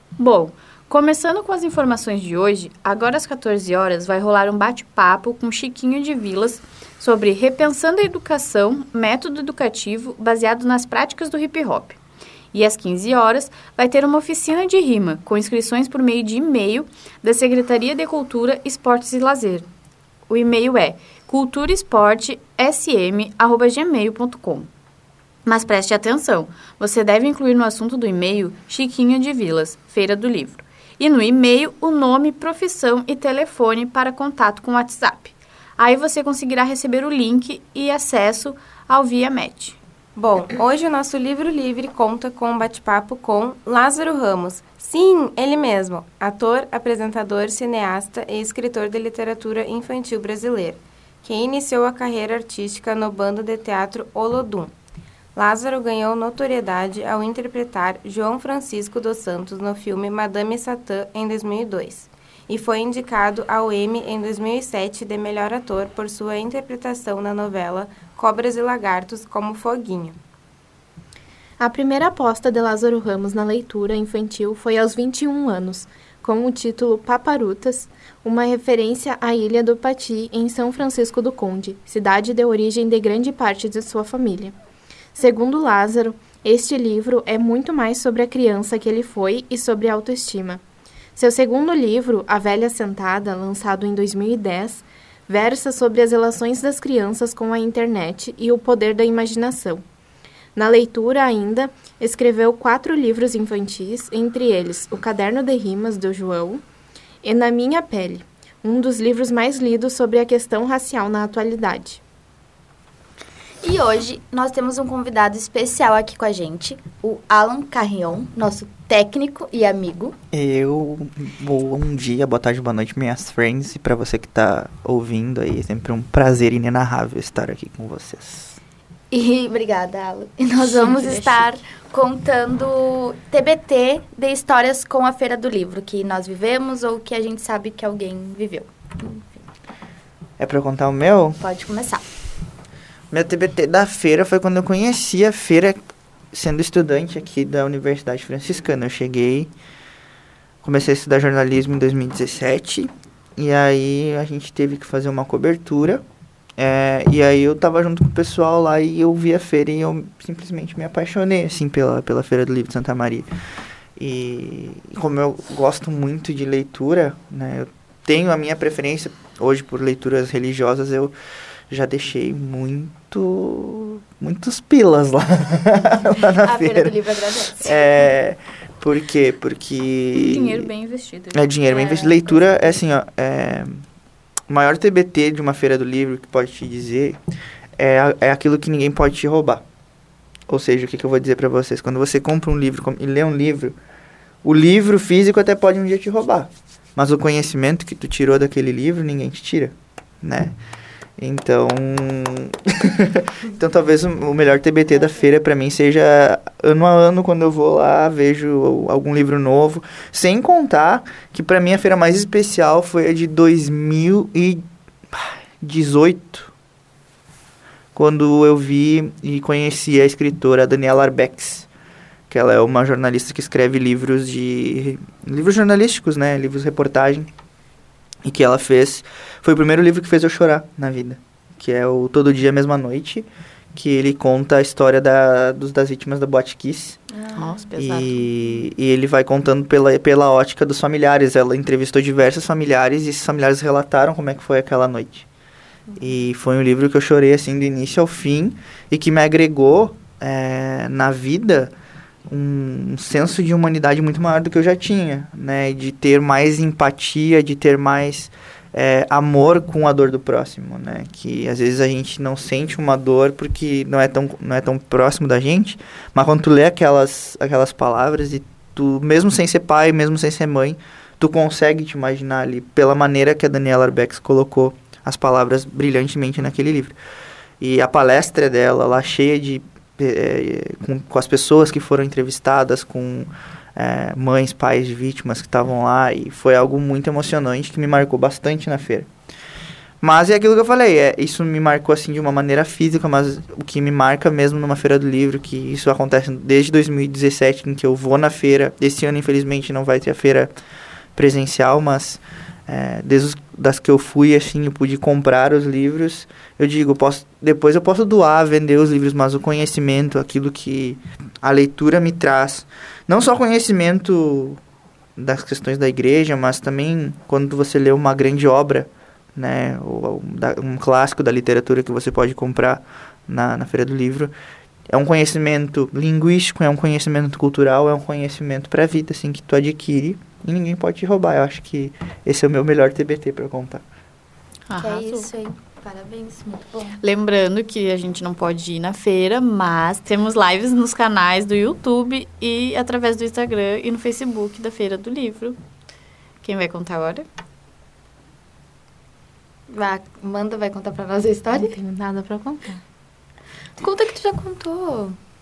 Bom, começando com as informações de hoje, agora às 14 horas vai rolar um bate-papo com Chiquinho de Vilas sobre repensando a educação, método educativo baseado nas práticas do hip hop. E às 15 horas vai ter uma oficina de rima com inscrições por meio de e-mail da Secretaria de Cultura, Esportes e Lazer. O e-mail é culturaesportesm@gmail.com. Mas preste atenção, você deve incluir no assunto do e-mail Chiquinho de Vilas, Feira do Livro. E no e-mail o nome, profissão e telefone para contato com o WhatsApp. Aí você conseguirá receber o link e acesso ao Via Match. Bom, hoje o nosso livro livre conta com um bate-papo com Lázaro Ramos. Sim, ele mesmo, ator, apresentador, cineasta e escritor de literatura infantil brasileiro, que iniciou a carreira artística no bando de teatro Olodum. Lázaro ganhou notoriedade ao interpretar João Francisco dos Santos no filme Madame Satã em 2002 e foi indicado ao Emmy em 2007 de melhor ator por sua interpretação na novela Cobras e Lagartos como Foguinho. A primeira aposta de Lázaro Ramos na leitura infantil foi aos 21 anos, com o título Paparutas, uma referência à ilha do Pati, em São Francisco do Conde, cidade de origem de grande parte de sua família. Segundo Lázaro, este livro é muito mais sobre a criança que ele foi e sobre a autoestima. Seu segundo livro, A Velha Sentada, lançado em 2010, versa sobre as relações das crianças com a internet e o poder da imaginação. Na leitura, ainda, escreveu quatro livros infantis, entre eles O Caderno de Rimas, do João, e Na Minha Pele, um dos livros mais lidos sobre a questão racial na atualidade. E hoje nós temos um convidado especial aqui com a gente, o Alan Carrion, nosso técnico e amigo. Eu, bom dia, boa tarde, boa noite, minhas friends. E pra você que tá ouvindo aí, é sempre um prazer inenarrável estar aqui com vocês. E obrigada, Alan. E nós vamos estar contando TBT de histórias com a Feira do Livro, que nós vivemos ou que a gente sabe que alguém viveu. É pra eu contar o meu? Pode começar. Meu TBT da feira foi quando eu conheci a feira sendo estudante aqui da Universidade Franciscana. Eu cheguei, comecei a estudar jornalismo em 2017 e aí a gente teve que fazer uma cobertura. É, e aí eu tava junto com o pessoal lá e eu vi a feira e eu simplesmente me apaixonei assim pela, pela Feira do Livro de Santa Maria. E como eu gosto muito de leitura, né, eu tenho a minha preferência hoje por leituras religiosas, eu já deixei muito muitos pilas lá, lá na a feira. Feira do Livro agradece. É, por quê? Porque Dinheiro bem investido. é dinheiro bem É, investido. Leitura é assim, ó, é, o maior TBT de uma feira do livro que pode te dizer é, é aquilo que ninguém pode te roubar. Ou seja, o que, que eu vou dizer pra vocês? Quando você compra um livro e lê um livro, o livro físico até pode um dia te roubar. Mas o conhecimento que tu tirou daquele livro, ninguém te tira, né? Então, então talvez o, melhor TBT da feira pra mim seja ano a ano quando eu vou lá, vejo algum livro novo, sem contar que pra mim a feira mais especial foi a de 2018, quando eu vi e conheci a escritora Daniela Arbex, que ela é uma jornalista que escreve livros de livros jornalísticos, né, livros reportagem, e que ela fez foi o primeiro livro que fez eu chorar na vida, que é o Todo Dia Mesma Noite, que ele conta a história da, dos, das vítimas da Boate Kiss. Nossa, pesado. E, e ele vai contando pela, pela ótica dos familiares. Ela entrevistou diversos familiares e esses familiares relataram como é que foi aquela noite. E foi um livro que eu chorei assim do início ao fim e que me agregou eh, na vida um, senso de humanidade muito maior do que eu já tinha, né? De ter mais empatia, de ter mais é, amor com a dor do próximo, né? Que às vezes a gente não sente uma dor porque não é tão, não é tão próximo da gente, mas quando tu lê aquelas, aquelas palavras e tu, mesmo sem ser pai, mesmo sem ser mãe, tu consegue te imaginar ali, pela maneira que a Daniela Arbex colocou as palavras brilhantemente naquele livro. E a palestra dela, lá cheia de. É, com, com, as pessoas que foram entrevistadas, com é, mães, pais de vítimas que estavam lá, e foi algo muito emocionante que me marcou bastante na feira. Mas é aquilo que eu falei, é, isso me marcou assim de uma maneira física, mas o que me marca mesmo numa feira do livro, que isso acontece desde 2017, em que eu vou na feira. Esse ano, infelizmente, não vai ter a feira presencial, mas é, desde os, das que eu fui, assim, pude comprar os livros. Eu digo, posso, depois eu posso doar, vender os livros, mas o conhecimento, aquilo que a leitura me traz, não só conhecimento das questões da igreja, mas também quando você lê uma grande obra, né, um clássico da literatura que você pode comprar na, na feira do livro, é um conhecimento linguístico, é um conhecimento cultural, é um conhecimento para a vida, assim, que tu adquire e ninguém pode te roubar. Eu acho que esse é o meu melhor TBT para contar. Que é isso aí. Parabéns, muito bom. Lembrando que a gente não pode ir na feira, mas temos lives nos canais do YouTube e através do Instagram e no Facebook da Feira do Livro. Quem vai contar agora? Vai, Manda vai contar pra nós a história? Não tenho nada pra contar. Conta que tu já contou.